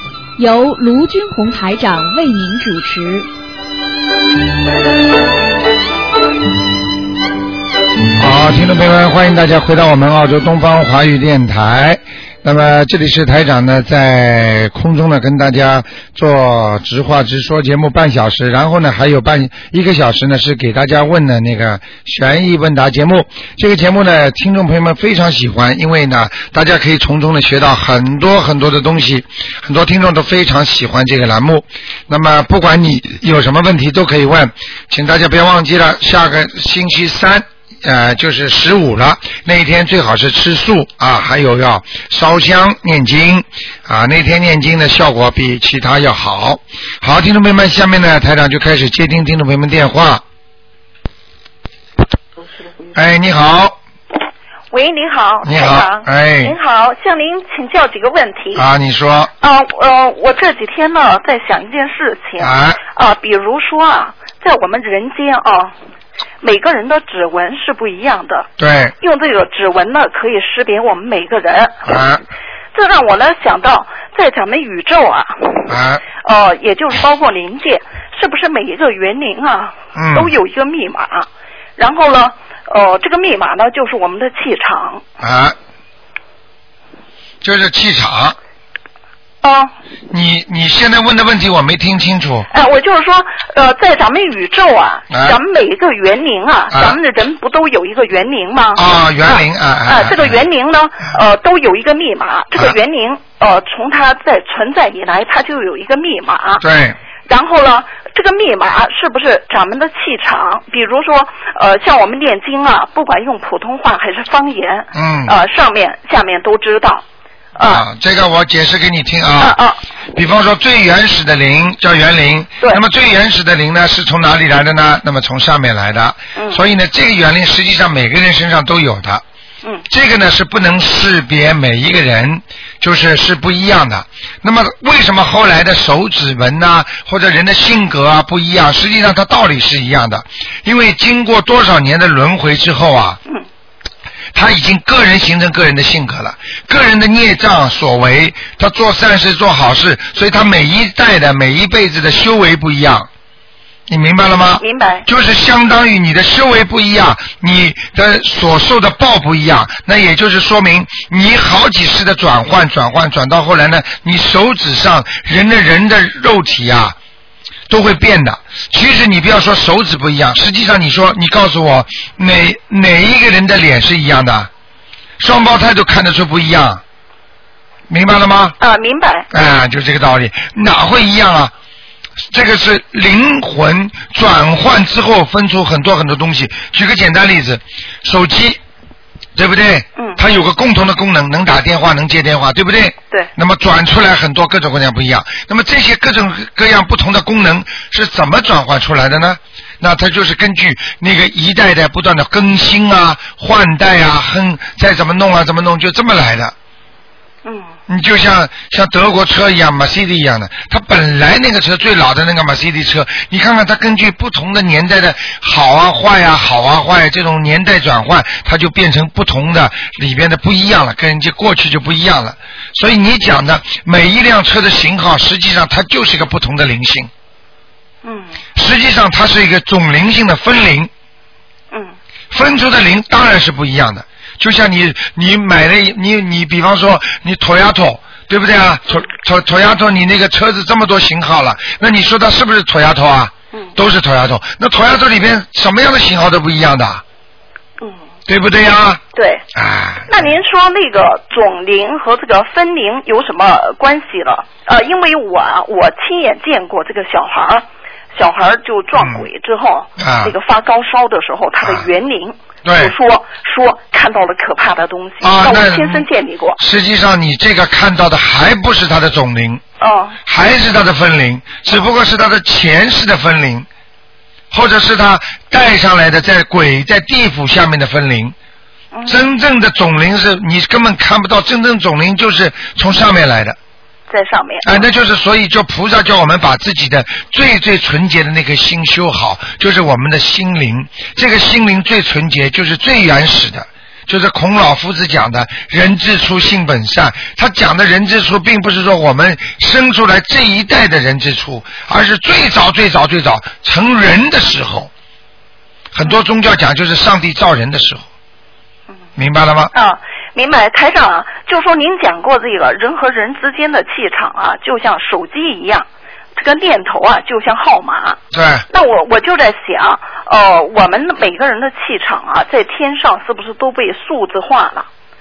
由卢军红台长为您主持。好，听众朋友们，欢迎大家回到我们澳洲东方华语电台。那么这里是台长呢，在空中呢跟大家做直话直说节目半小时，然后呢还有半一个小时呢是给大家问的那个悬疑问答节目。这个节目呢，听众朋友们非常喜欢，因为呢大家可以从中呢学到很多很多的东西，很多听众都非常喜欢这个栏目。那么不管你有什么问题都可以问，请大家不要忘记了，下个星期三。呃，就是十五了，那一天最好是吃素啊，还有要烧香念经啊，那天念经的效果比其他要好。好，听众朋友们，下面呢，台长就开始接听听众朋友们电话。哎，你好，喂，您好，你好台长哎您好，向您请教几个问题。啊，你说啊，呃，我这几天呢在想一件事情啊啊，比如说啊，在我们人间啊，每个人的指纹是不一样的，对用这个指纹呢可以识别我们每个人。啊这让我呢想到，在咱们宇宙啊，啊，呃，也就是包括灵界，是不是每一个园林啊，嗯都有一个密码？然后呢，呃，这个密码呢就是我们的气场。啊，就是气场。啊，你你现在问的问题我没听清楚哎，我就是说，呃，在咱们宇宙啊，哎咱们每一个园林啊，哎咱们的人不都有一个园林吗？啊，园林啊啊、啊，啊这个园林呢，呃，都有一个密码。这个嗯哎园林，呃，从它在存在以来，它就有一个密码。对然后呢，这个密码是不是咱们的气场？比如说，呃，像我们念经啊，不管用普通话还是方言，嗯呃，上面下面都知道。啊，这个我解释给你听啊啊，比方说最原始的灵叫园林，对那么最原始的灵呢是从哪里来的呢？那么从上面来的，嗯所以呢这个园林实际上每个人身上都有的，嗯这个呢是不能识别每一个人，就是是不一样的。那么为什么后来的手指纹呐、或者人的性格啊不一样？实际上它道理是一样的，因为经过多少年的轮回之后啊，嗯他已经个人形成个人的性格了，个人的孽障所为，他做善事做好事，所以他每一代的每一辈子的修为不一样，你明白了吗？明白。就是相当于你的修为不一样，你的所受的报不一样，那也就是说明你好几世的转换，转换转到后来呢，你手指上人的人的肉体啊，都会变的。其实你不要说手指不一样，实际上你说你告诉我哪哪一个人的脸是一样的，双胞胎都看得出不一样，明白了吗？啊，明白。啊，就这个道理，哪会一样啊？这个是灵魂转换之后分出很多很多东西。举个简单例子，手机，对不对？嗯它有个共同的功能，能打电话，能接电话，对不对？对那么转出来很多各种各样不一样。那么这些各种各样不同的功能是怎么转换出来的呢？那它就是根据那个一代代不断的更新啊、换代啊、哼，再怎么弄啊、怎么弄，就这么来的。嗯你就像像德国车一样，Mercedes 一样的，它本来那个车最老的那个 Mercedes 车，你看看它根据不同的年代的好啊坏啊好啊坏啊这种年代转换，它就变成不同的里边的不一样了，跟人家过去就不一样了。所以你讲的每一辆车的型号，实际上它就是一个不同的灵性，嗯实际上它是一个总灵性的分灵。嗯分出的零当然是不一样的。就像你你买了一你你比方说你 Toyota 对不对啊？Toy Toyota 你那个车子这么多型号了，那你说它是不是 Toyota 啊？嗯都是 Toyota。那 Toyota 里边什么样的型号都不一样的，嗯，对不对呀、对。啊？哎，那您说那个总龄和这个分龄有什么关系了？呃，因为我啊我亲眼见过这个小孩儿，小孩儿就撞鬼之后，嗯啊那个发高烧的时候，他啊的园林就对说、说看到了可怕的东西，啊让那我亲身见你过。实际上你这个看到的还不是它的总零，哦还是它的分灵，只不过是它的前世的分灵，或者是它带上来的在鬼在地府下面的分灵。嗯真正的总灵是你根本看不到，真正总灵就是从上面来的，在上面。哎，那就是所以叫菩萨叫我们把自己的最最纯洁的那颗心修好，就是我们的心灵，这个心灵最纯洁，就是最原始的，就是孔老夫子讲的“人之初，性本善”。他讲的“人之初”，并不是说我们生出来这一代的人之初，而是最早、最早、最早成人的时候。很多宗教讲就是上帝造人的时候，明白了吗？啊，明白，台长啊，就说您讲过这个人和人之间的气场啊，就像手机一样，这个念头啊，就像号码。对，那我我就在想，呃，我们每个人的气场啊，在天上是不是都被数字化了？